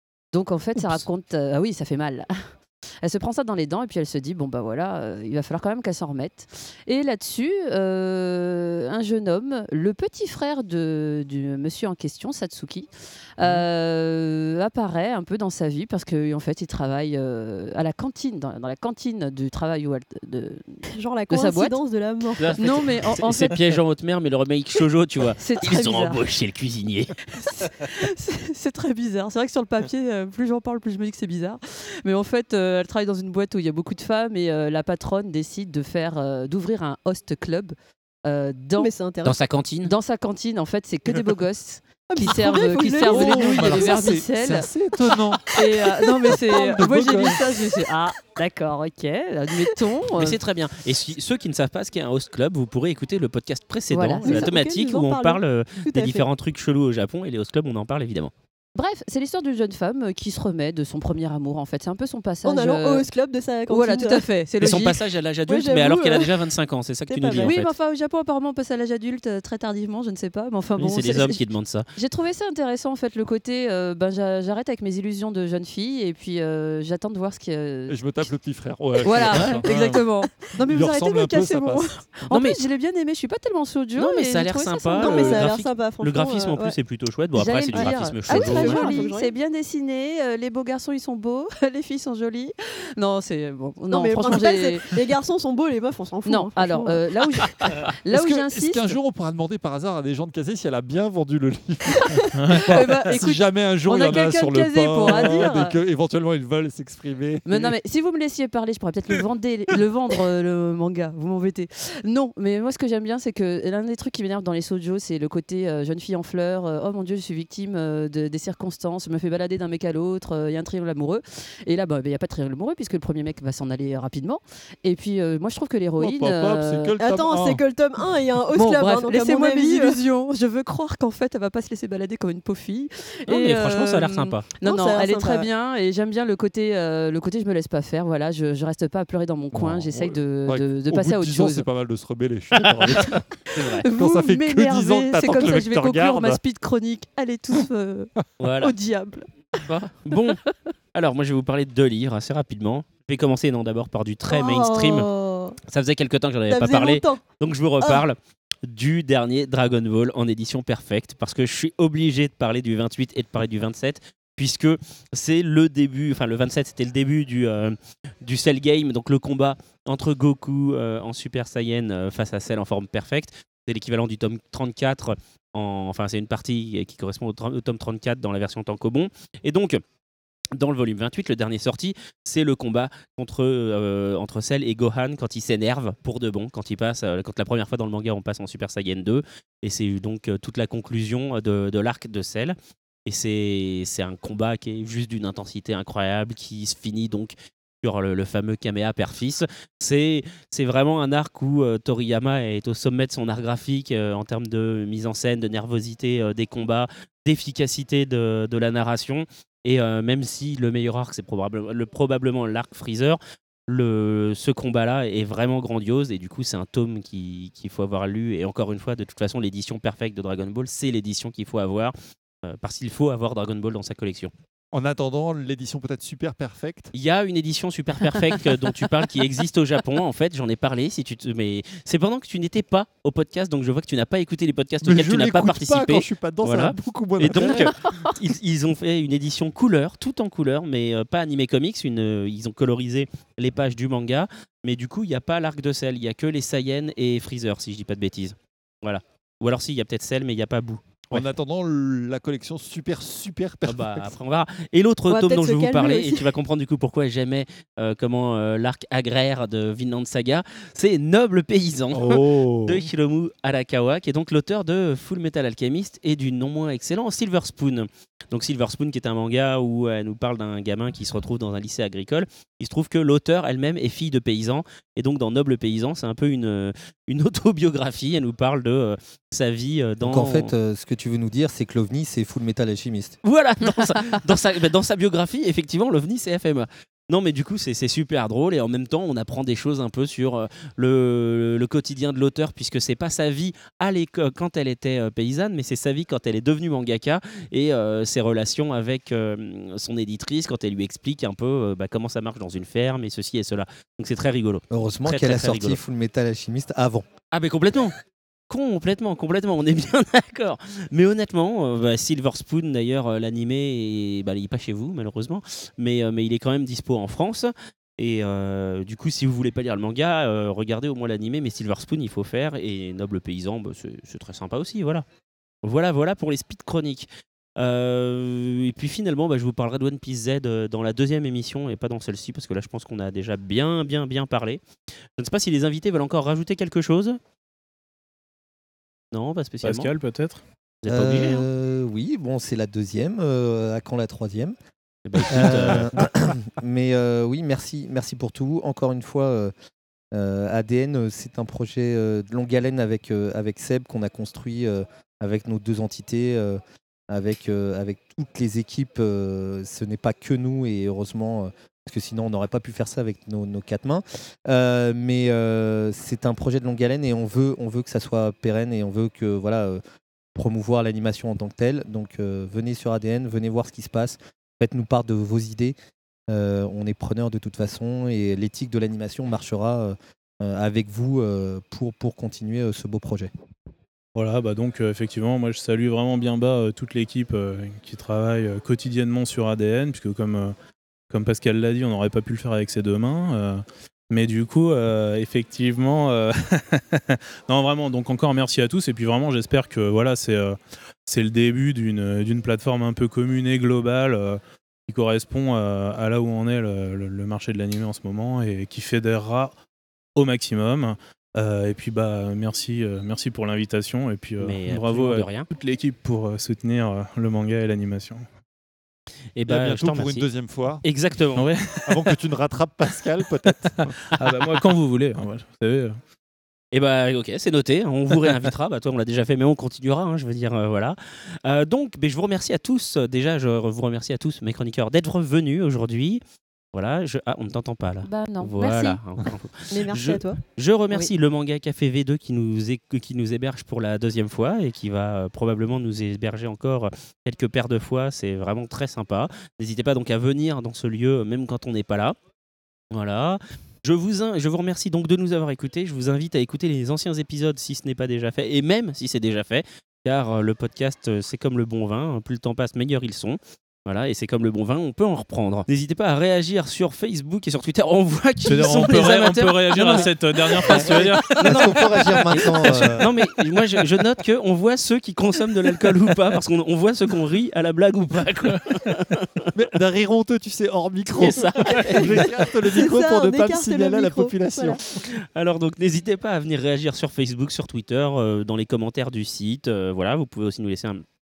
Donc, en fait, ça raconte. euh, ah oui, ça fait mal. Elle se prend ça dans les dents et puis elle se dit bon bah voilà euh, il va falloir quand même qu'elle s'en remette et là-dessus euh, un jeune homme le petit frère de, du monsieur en question Satsuki euh, apparaît un peu dans sa vie parce que en fait il travaille euh, à la cantine dans, dans la cantine du travail où elle- de Genre la de coïncidence de la mort. Là, non mais en, c'est- en c'est fait piège en haute mer, mais le remake Shoujo, tu vois. C'est très Ils ont bizarre. embauché le cuisinier. c'est c'est très bizarre. C'est vrai que sur le papier, plus j'en parle, plus je me dis que c'est bizarre. Mais en fait, euh, elle travaille dans une boîte où il y a beaucoup de femmes et euh, la patronne décide de faire, euh, d'ouvrir un host club euh, dans, sa cantine dans sa cantine. En fait, c'est que des beaux gosses. Ah, Qui servent, bien, qui servent les nouilles et les vermicelles. C'est assez étonnant. Et euh, non, mais c'est. Bande de Moi, j'ai lu ça, je me suis dit, ah, d'accord, ok, admettons. Mais euh, c'est très bien. Et si- ceux qui ne savent pas ce qu'est un host club, vous pourrez écouter le podcast précédent, Voilà, la ça. thématique où on parle euh, des différents trucs chelous au Japon et les host clubs, on en parle évidemment. Bref, c'est l'histoire d'une jeune femme euh, qui se remet de son premier amour. En fait, c'est un peu son passage. En allant euh, au club de sa cantine. Voilà, tout à fait. C'est son passage à l'âge adulte, Ouais, mais alors qu'elle a euh, déjà 25 ans, c'est ça que tu nous dis en Oui, fait. mais enfin, au Japon, apparemment, on passe à l'âge adulte euh, très tardivement, je ne sais pas. Mais enfin, Oui, bon, c'est les hommes qui demandent ça. J'ai trouvé ça intéressant, en fait, le côté euh, ben, j'a- j'arrête avec mes illusions de jeune fille et puis euh, j'attends de voir ce qui. euh, Et je me tape le petit frère. Ouais, Voilà, exactement. Non, mais vous arrêtez de me casser mon. En plus, je l'ai bien aimé, je suis pas tellement sojo. Non, mais ça a l'air sympa. Non, le mais ça a l'air graphique- sympa, Le franchement, graphisme en plus est plutôt chouette. Bon, après, c'est du graphisme Ah Shoujo. Très joli, c'est bien dessiné, euh, les beaux garçons ils sont beaux, les filles sont jolies. Non, c'est bon. Non, Non, mais le franchement, les garçons sont beaux, les meufs, on s'en fout. Non, hein, alors euh, là où là Est-ce où que- Est-ce j'insiste. qu'un jour on pourra demander par hasard à des gens de Kazé si elle a bien vendu le livre Eh ben, Si écoute, jamais un jour on il y a en a sur le dire. et que éventuellement ils veulent s'exprimer. Mais non, mais si vous me laissiez parler, je pourrais peut-être le, vendre, le vendre, euh, le manga. Vous m'embêtez. Non, mais moi, ce que j'aime bien, c'est que l'un des trucs qui m'énerve dans les sojo, c'est le côté euh, jeune fille en fleurs. euh, oh mon Dieu, je suis victime euh, de- des circonstances. Je me fais balader d'un mec à l'autre. Il y a un triangle amoureux. Et là, bah, il n'y a pas de triangle amoureux puisque le premier mec va s'en aller rapidement. Et puis, euh, moi, je trouve que l'héroïne. Hop, euh, c'est que le tome Attends, un. c'est que le tome 1 et il y a un host Bon, hein, laissez-moi mes euh, illusions. Je veux croire qu'en fait, elle va pas se laisser balader comme une pauvre fille. Non, Et, mais franchement, ça a l'air euh, sympa. Non, Non, elle est très bien et j'aime bien le côté, euh, le côté je me laisse pas faire. Voilà, je, je reste pas à pleurer dans mon coin. J'essaye ouais. de, Ouais, de, de au passer à autre 10 ans, chose. C'est pas mal de se rebeller. C'est vrai. Quand ça Vous fait que 10 ans que m'énervez, t'attends C'est comme ça que je vais conclure ma speed chronique. Allez tous euh, Voilà. au diable. Bon, alors moi je vais vous parler de deux livres assez rapidement. Je vais commencer non d'abord par du très mainstream. Oh, Ça faisait quelque temps que j'en avais ça pas parlé, longtemps. donc je vous reparle du dernier Dragon Ball en édition perfecte parce que je suis obligé de parler du 28 et de parler du 27 puisque c'est le début, enfin le 27 c'était le début du, euh, du Cell Game, donc le combat entre Goku euh, en Super Saiyan euh, face à Cell en forme perfecte. C'est l'équivalent du tome 34, en, enfin c'est une partie qui correspond au, au tome 34 dans la version Tankobon. Et donc Dans le volume 28, le dernier sorti, c'est le combat euh, entre Cell et Gohan quand il s'énerve pour de bon, quand il passe, euh, quand la première fois dans le manga on passe en Super Saiyan 2, et c'est donc euh, toute la conclusion de, de l'arc de Cell. Et c'est un combat qui est juste d'une intensité incroyable, qui se finit donc sur le, fameux Kamea père-fils. C'est vraiment un arc où euh, Toriyama est au sommet de son art graphique euh, en termes de mise en scène, de nervosité euh, des combats, d'efficacité de, de la narration. Et même si le meilleur arc, c'est probable, le, probablement l'arc Freezer, ce combat-là est vraiment grandiose. Et du coup, c'est un tome qui- qu'il faut avoir lu. Et encore une fois, de toute façon, l'édition perfecte de Dragon Ball, c'est l'édition qu'il faut avoir. parce qu'il faut avoir Dragon Ball dans sa collection. En attendant, l'édition peut-être super perfecte. Il y a une édition super perfecte euh, dont tu parles qui existe au Japon. En fait, j'en ai parlé. Si tu te... Mais c'est pendant que tu n'étais pas au podcast, donc je vois que tu n'as pas écouté les podcasts Mais auxquels tu n'as pas l'écoute pas participé. quand je suis pas dedans, ça a beaucoup moins Et donc, euh, ils, ils ont fait une édition couleur, tout en couleur, mais euh, pas animé comics. Une, ils ont colorisé les pages du manga, mais du coup, il n'y a pas l'arc de Cell. Il y a que les Saiyan et Freezer, si je dis pas de bêtises. Voilà. Ou alors, si, il y a peut-être Cell, mais il n'y a pas Boo. En attendant, la collection super super perfecte. bah, après on verra. Et l'autre va tome dont je vais vous parler, aussi. et tu vas comprendre du coup pourquoi j'aimais euh, comment euh, l'arc agraire de Vinland Saga, c'est Noble Paysan Oh. de Hiromu Arakawa, qui est donc l'auteur de Full Metal Alchemist et du non moins excellent Silver Spoon. Donc Silver Spoon qui est un manga où elle nous parle d'un gamin qui se retrouve dans un lycée agricole. Il se trouve que l'auteur elle-même est fille de paysan et donc dans Noble Paysan c'est un peu une, euh, une autobiographie. Elle nous parle de euh, sa vie euh, dans... Donc en fait, euh, ce que tu veux nous dire, c'est que l'OVNI, c'est Full Metal Alchemist. Voilà, dans sa, dans sa, bah, dans sa biographie, effectivement, l'OVNI, c'est FMA. Non, mais du coup, c'est super drôle et en même temps, on apprend des choses un peu sur euh, le, le quotidien de l'auteur, puisque c'est pas sa vie à l'éco- quand elle était euh, paysanne, mais c'est sa vie quand elle est devenue mangaka et euh, ses relations avec euh, son éditrice quand elle lui explique un peu euh, bah, comment ça marche dans une ferme et ceci et cela. Donc c'est très rigolo. Heureusement qu'elle a sorti rigolo. Full Metal Alchemist avant. Ah, mais complètement! Complètement, complètement, on est bien d'accord. Mais honnêtement, euh, bah, Silver Spoon, d'ailleurs, euh, l'animé, bah, il n'est pas chez vous, malheureusement, mais, euh, mais il est quand même dispo en France. Et euh, du coup, si vous voulez pas lire le manga, regardez au moins l'animé, mais Silver Spoon, il faut faire. Et Noble Paysan, bah, c'est très sympa aussi, voilà. Voilà, voilà pour les speed chroniques. Et puis finalement, je vous parlerai de One Piece Z dans la deuxième émission et pas dans celle-ci, parce que là, je pense qu'on a déjà bien, bien, bien parlé. Je ne sais pas si les invités veulent encore rajouter quelque chose. Non, pas spécialement. Pascal, peut-être? Vous êtes pas obligé. hein. Euh, Oui, bon, c'est la deuxième. euh, à quand la troisième? Eh ben, écoute, Euh, Mais euh, oui, merci, merci pour tout. Encore une fois, euh, euh, ADN, euh, c'est un projet euh, de longue haleine avec, euh, avec Seb qu'on a construit euh, avec nos deux entités, euh, avec, euh, avec toutes les équipes. euh, ce n'est pas que nous et heureusement. euh, parce que sinon, on n'aurait pas pu faire ça avec nos, quatre mains. Euh, mais euh, c'est un projet de longue haleine et on veut, on veut que ça soit pérenne et on veut que voilà, euh, promouvoir l'animation en tant que telle. Donc venez sur ADN, venez voir ce qui se passe. Faites-nous part de vos idées. On est preneur de toute façon et l'éthique de l'animation marchera avec vous pour, pour continuer ce beau projet. Voilà, bah donc effectivement, moi je salue vraiment bien bas toute l'équipe qui travaille quotidiennement sur ADN, puisque comme, comme Pascal l'a dit, on n'aurait pas pu le faire avec ses deux mains. euh, mais du coup, euh, effectivement, euh, non vraiment, donc encore merci à tous, et puis vraiment j'espère que voilà, c'est euh, c'est le début d'une d'une plateforme un peu commune et globale. qui correspond à là où en est le, marché de l'animé en ce moment et qui fédérera au maximum. Et puis bah merci, merci pour l'invitation et puis bravo à rien. toute l'équipe pour soutenir le manga et l'animation. Et à bah, bientôt je pour une deuxième fois. Exactement. Ouais. Avant que tu ne rattrapes Pascal, peut-être. Ah bah, moi quand vous voulez, hein, vous savez. euh. Et bah ok, c'est noté. On vous réinvitera. bah toi, on l'a déjà fait, mais on continuera. hein, je veux dire, euh, voilà. Euh, donc, mais je vous remercie à tous. Déjà, je vous remercie à tous mes chroniqueurs d'être venus aujourd'hui. Voilà. Je... Ah, on ne t'entend pas là. Bah non, Voilà. merci. Mais merci Je- à toi. Je remercie le manga Café V2 qui nous, é- qui nous héberge pour la deuxième fois et qui va euh, probablement nous héberger encore quelques paires de fois. C'est vraiment très sympa. N'hésitez pas donc à venir dans ce lieu, euh, même quand on n'est pas là. Voilà. Je vous, in- je vous remercie donc de nous avoir écoutés. Je vous invite à écouter les anciens épisodes si ce n'est pas déjà fait, et même si c'est déjà fait, car euh, le podcast, euh, c'est comme le bon vin. Plus le temps passe, meilleurs ils sont. Voilà, et c'est comme le bon vin, on peut en reprendre. N'hésitez pas à réagir sur Facebook et sur Twitter. On voit qu'ils C'est-à-dire, sont on peut les ré- on peut réagir Non, à cette, euh, dernière phrase, tu veux dire Non, non. Qu'on peut réagir maintenant, euh Non, mais moi, je, je note qu'on voit ceux qui consomment de l'alcool ou pas, parce qu'on on voit ceux qu'on rit à la blague ou pas. Quoi. Mais d'un rire honteux, tu sais, hors micro. C'est ça. J'écarte le micro ça, pour on ne pas me signaler à la population. Alors donc n'hésitez pas à venir réagir sur Facebook, sur Twitter, euh, dans les commentaires du site. euh, voilà, vous pouvez aussi nous laisser un